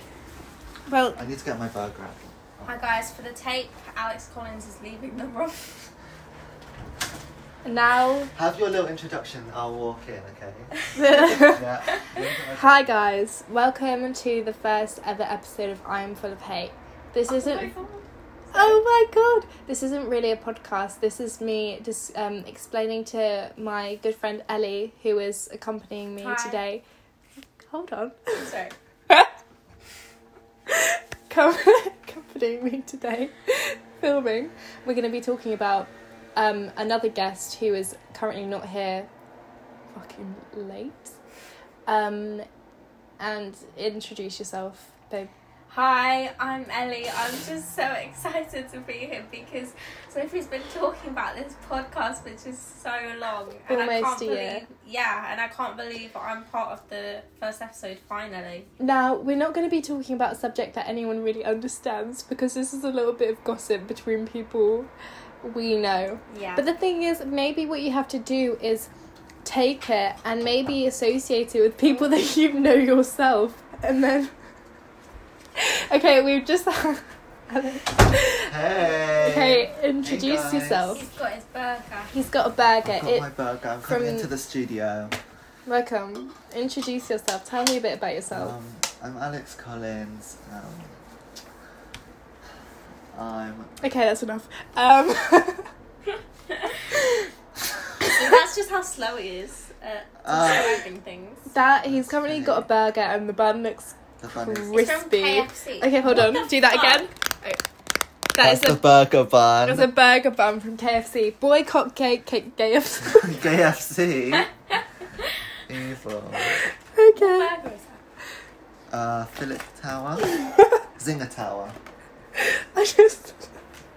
Well, I need to get my burger out. Hi guys, for the tape, Alex Collins is leaving the room. now. Have your little introduction. I'll walk in, okay? yeah. Hi guys, welcome to the first ever episode of I Am Full of Hate. This isn't. Oh my god! This isn't really a podcast. This is me just um, explaining to my good friend Ellie, who is accompanying me Hi. today. Hold on. Sorry. Come, accompanying me today, filming. We're going to be talking about um, another guest who is currently not here, fucking late. Um, and introduce yourself, babe. Hi, I'm Ellie. I'm just so excited to be here because Sophie's been talking about this podcast, which is so long. And I Almost can't a year. believe, yeah, and I can't believe I'm part of the first episode finally. Now, we're not going to be talking about a subject that anyone really understands because this is a little bit of gossip between people we know. Yeah. But the thing is, maybe what you have to do is take it and maybe associate it with people that you know yourself, and then. okay, we've just. Hey. okay, introduce guys. yourself. He's got his burger. He's got a I've burger. got It, my burger. I'm coming from- into the studio. Welcome. Introduce yourself. Tell me a bit about yourself. Um, I'm Alex Collins. Um, I'm. okay, that's enough. Um, So that's just how slow he is at Ah. Uh, describing things. that he's currently got a burger, and the bun looks The bun is. It's from crispy. KFC. Okay, hold What on. the Do that fuck? again. That is That's the a burger It was a bun. burger bun from KFC. Boycott cake, cake KFC. KFC. Evil. okay. Burger is that? Uh, Philip Tower. Zinger Tower. I just.